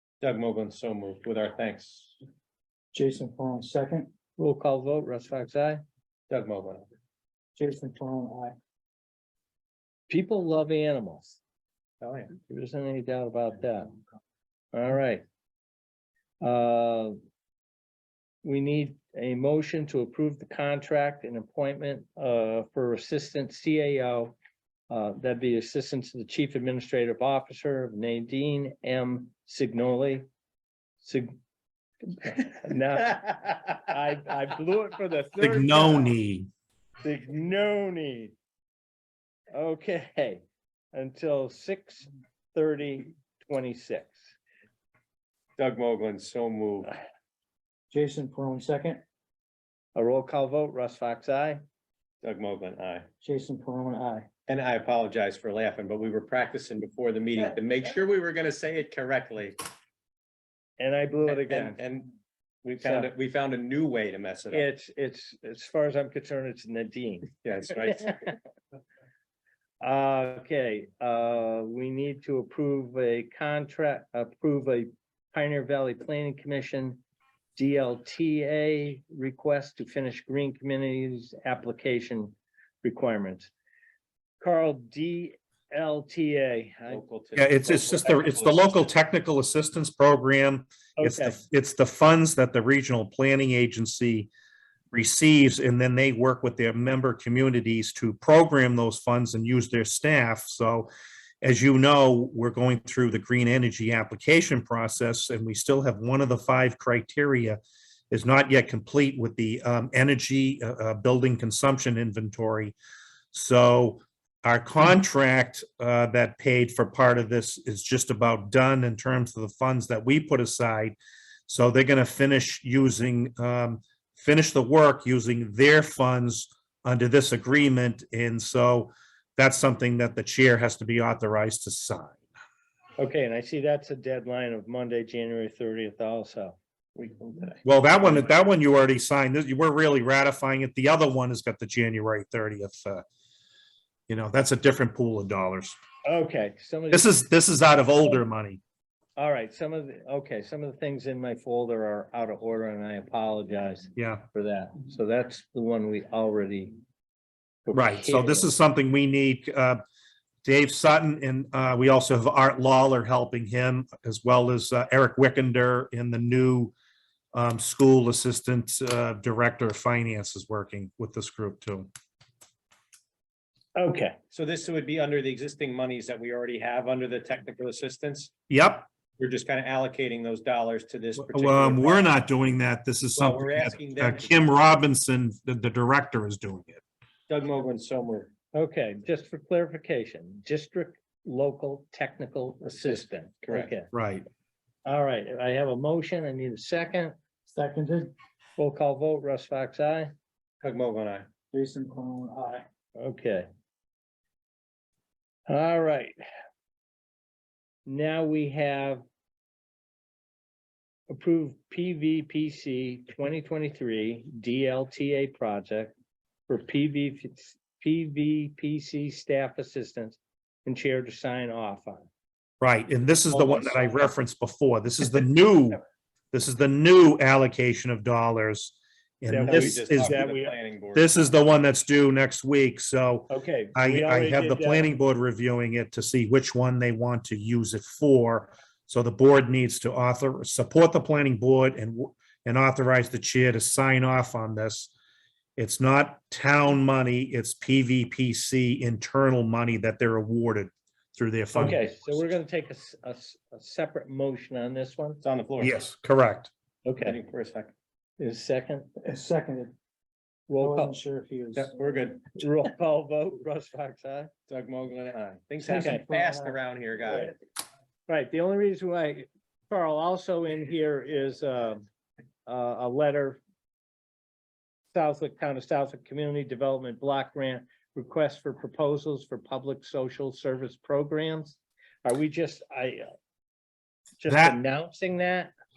Doug Mogul, so moved with our thanks. Jason Peron, second. Roll call vote, Russ Fox, aye. Doug Mogul. Jason Peron, People love animals. Oh, yeah. There isn't any doubt about that. All right. Uh, We need a motion to approve the contract and appointment uh, for Assistant CAO. uh, That'd be Assistant to the Chief Administrative Officer Nadine M. Signoli. Sig. Now, I, I blew it for the third. time. Signoni. Signoni. Okay, until six thirty twenty-six. Uh, Doug Mogul, so moved. Jason Peron, second. A roll call vote, Russ Fox, aye. Doug Mogul, aye. Jason Peron, I. And I apologize for laughing, but we were practicing before the meeting to make sure we were gonna say it correctly. And I blew it again. And, and we found it, we found a new way to mess it up. It's, it's, as far as I'm concerned, it's Nadine. Yes, right. Okay, uh, we need to approve a contract, approve a Pioneer Valley Planning Commission DLTA request to finish green communities application requirements. Carl, DLTA. I- Local to- Yeah, it's, it's local just the, it's the technical local assistance. technical assistance program. It's, Okay, the it's the funds that the regional planning agency receives, and then they work with their member communities to program those funds and use their staff. So as you know, we're going through the green energy application process, and we still have one of the five criteria is not yet complete with the um, energy uh, uh, building consumption inventory. So our contract uh, that paid for part of this is just about done in terms of the funds that we put aside. So they're going to finish using, um, finish the work using their funds under this agreement. And so that's something that the chair has to be authorized to sign. okay, and I see that's a deadline of Monday, January thirtieth also. We can do that. Well, that one, that one you already signed. This- You were really ratifying it. The other one has got the January 30th. uh, You know, that's a different pool of dollars. Okay, some of This the, is, this is out of older money. all right, some of the, okay, some of the things in my folder are out of order and I apologize. Yeah, for that. So that's the one we already. right. So this prepared. is something we need, uh, Dave Sutton and, uh, we also have Art Lawler helping him as well as uh, Eric Wickender in the new, um, school assistant, uh, director of finance is working with this group too. Okay, So this would be under the existing monies that we already have under the technical assistance. Yep, We're just kind of allocating those dollars to this. well, particular um, we're project. not doing that. This is Well, we're something asking that, uh, them to- Kim Robinson, the, the director is doing it. Doug Mogul, so moved. okay, just for clarification, district local technical assistant. Correct. Okay. Right. All right, I have a motion. I need a second. Seconded, Roll call vote, Russ Fox, aye. Doug Mogul, aye. Jason Peron, I. Okay. All right. Now we have approved PVPC twenty twenty-three DLTA project for PV, PVPC staff assistance and chair to sign off on. Right, and this is the Hold one on. that I referenced before. This is the new, this is the new allocation of dollars. That And we That we this just is, talked to that the we- planning board. this is the one that's due next week, so Okay. I, we I already have the did that. planning board reviewing it to see which one they want to use it for. So the board needs to author, support the planning board and, w- and authorize the chair to sign off on this. It's not town money, it's PVPC internal money that they're awarded through their fund. Okay, so we're gonna take a, s- a s- a separate motion on this one. It's on the floor. Yes, correct. Okay, Waiting for a second. is second, Seconded, I roll call, wasn't sure if he was. Yeah, we're good. roll call vote, Russ Fox, aye. Doug Mogul, aye. Things happen Okay. fast around here, guys. Right, the only reason why, Carl, also in here is uh, a, a letter. Southwick, Town of Southwick Community Development Block Grant, request for proposals for public social service programs. Are we just, I uh, just That- announcing that?